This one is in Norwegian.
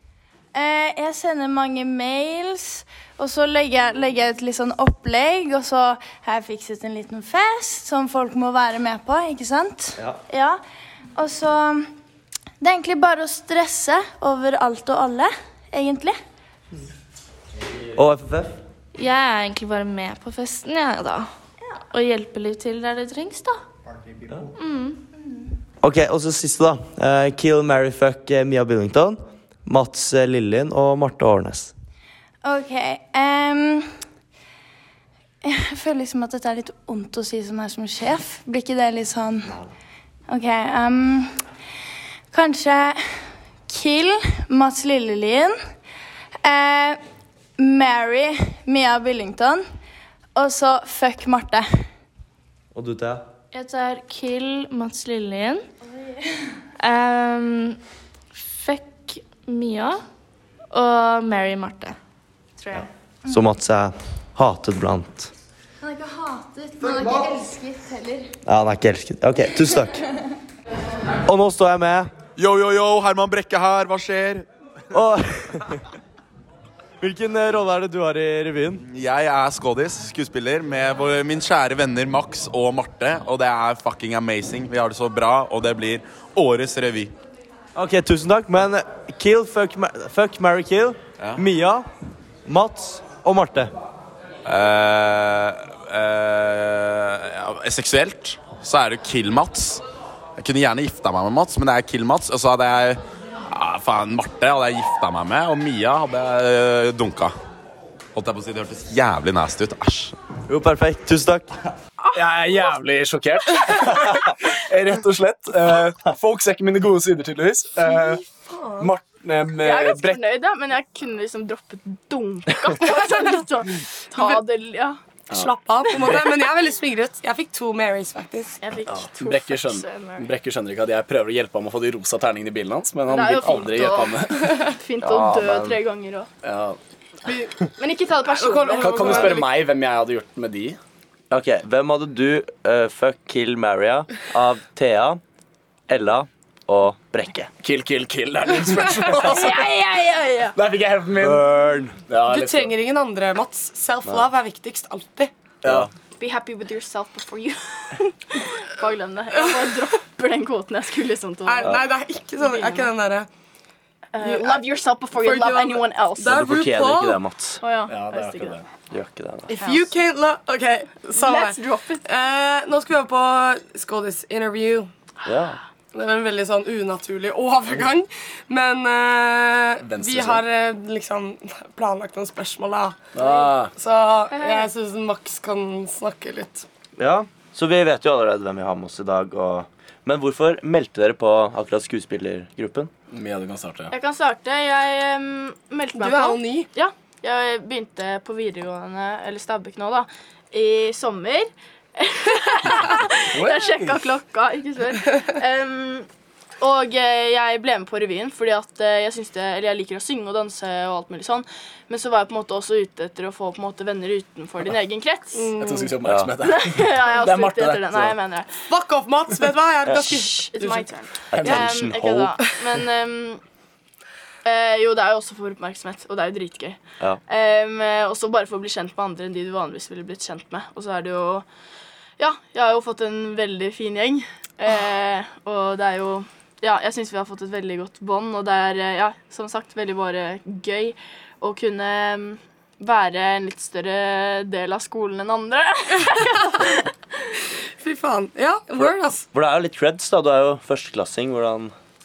Eh, jeg sender mange mails, og så legger jeg, legger jeg ut litt sånn opplegg, og så har jeg fikset en liten fest som folk må være med på, ikke sant? Ja. ja. Og så Det er egentlig bare å stresse over alt og alle, egentlig. Og FFF? Jeg er egentlig bare med på festen, jeg, da. Og hjelper litt til der det trengs, da. Ok, og så siste, da. Eh, Kill, Mary, fuck eh, Mia Billington. Mats eh, Lillien og Marte Årnes. Ok. ehm, jeg føler liksom at dette er litt ondt å si som er som sjef. Blir ikke det litt sånn Ok. ehm, kanskje Kill Mats Lillelien. eh, Mary Mia Billington. Og så fuck Marte. Og du, Thea? Jeg tar Kill Mats Lillelien. Um, fuck Mia. Og Mary Marte, tror jeg. Så Mats er hatet blant Han er ikke hatet, men han er ikke elsket heller. Ja, han er ikke elsket. Ok, tusen takk. Og nå står jeg med Yo, yo, yo, Herman Brekke her, hva skjer? og Hvilken eh, rolle er det du har i revyen? Jeg er Skodis, skuespiller, med vår- min kjære venner Max og Marte. Og det er fucking amazing. Vi har det så bra, og det blir årets revy. Ok, tusen takk, men Kill, fuck, ma fuck Mary Kill, Ja. Mia, Mats og Marte. Eh, eh, ja, seksuelt så er det Kill Mats. Jeg kunne gjerne gifta meg med Mats, men det er Kill Mats. Og så hadde jeg ja, faen, Marte hadde jeg gifta meg med, og Mia hadde jeg øh, dunka. Holdt jeg på å si, Det hørtes jævlig nasty ut. Æsj. Jo, perfekt. Tusen takk. Jeg er jævlig sjokkert. Ah. Rett og slett. Eh, folk ser ikke mine gode sider, tydeligvis. Eh, Marten eh, med Jeg er ganske Brekk fornøyd, da, men jeg kunne liksom droppet dunka. på det, sånn litt sånn, ta det, ja. Slapp av, på en måte. Men jeg er veldig smigret. Jeg fikk to Marys, faktisk. Jeg fikk to Brekke fucks og en skjønner, Mary. Brekke skjønner ikke at jeg prøver å hjelpe ham å få de rosa terningene i bilen hans, men han Det er jo vil aldri fint å- hjelpe ham med Fint Ja, å dø men- tre ganger òg. ja. Men ikke ta det personlig. kan, kan du spørre meg hvem jeg hadde gjort med de? Ok, Hvem hadde du eh, fuck, kill, Maria av Thea, Ella og Brekke? Kill, kill, kill. Det er ditt spørsmål. altså. Der fikk jeg hevnen min. Burn. Ja, Du sånn. litt- trenger ingen andre, Mats. Self-love er viktigst alltid. ja. Be happy with yourself before you Bare glem det. Jeg bare dropper den kvoten jeg skulle liksom til. Er, nei, det er ikke sånn. Er ikke den derre Eh, love yourself before you For love you- anyone else. Det Å er Du fortjener RuPaul. ikke det, Mats. ja. ja, jeg det er visste ikke akkurat det. det. Du gjør ikke det. da. If you can't love OK, samme Let's drop it. Eh, nå skal vi over på skådisinterview. Ja. Det var en veldig sånn unaturlig overgang. Men eh, Venstre vi side. har eh, liksom planlagt noen spørsmål, da. Ah, Så jeg syns Max kan snakke litt. Ja, så vi vet jo allerede hvem vi har med oss i dag. Og... Men hvorfor meldte dere på akkurat skuespillergruppen? Mia, du kan starte. Jeg kan starte. Jeg em, meldte Du meg er jo på. ny. Ja, jeg begynte på videregående, eller Stabekk nå, da, i sommer. Jeg sjekka klokka, ikke spør. Em, og eh, jeg ble med på revyen fordi at eh, jeg, syns det, eller jeg liker å synge og danse. og alt mulig sånn Men så var jeg på en måte også ute etter å få på en måte venner utenfor din egen krets. Jeg tror du skal si oppmerksomhet. der. Ja, jeg er Det er også Marte, ute etter det, det. Nei, så- jeg mener det. Fuck off, Mats! Vet du hva? Jeg er ganske It's my turn. Attention Um, ikke hole. da, Men um, eh, jo, det er jo også for oppmerksomhet, og det er jo dritgøy. Ja. Um, eh, også bare for å bli kjent med andre enn de du vanligvis ville blitt kjent med. Og så er det jo Ja, jeg har jo fått en veldig fin gjeng. eh, og det er jo Ja, jeg syns vi har fått et veldig godt bånd, og det er eh, ja, som sagt veldig bare gøy å kunne um, være en litt større del av skolen enn andre. Fy faen. Ja, word, ass. For det er jo litt creds, da. Du er jo førsteklassing. Hvordan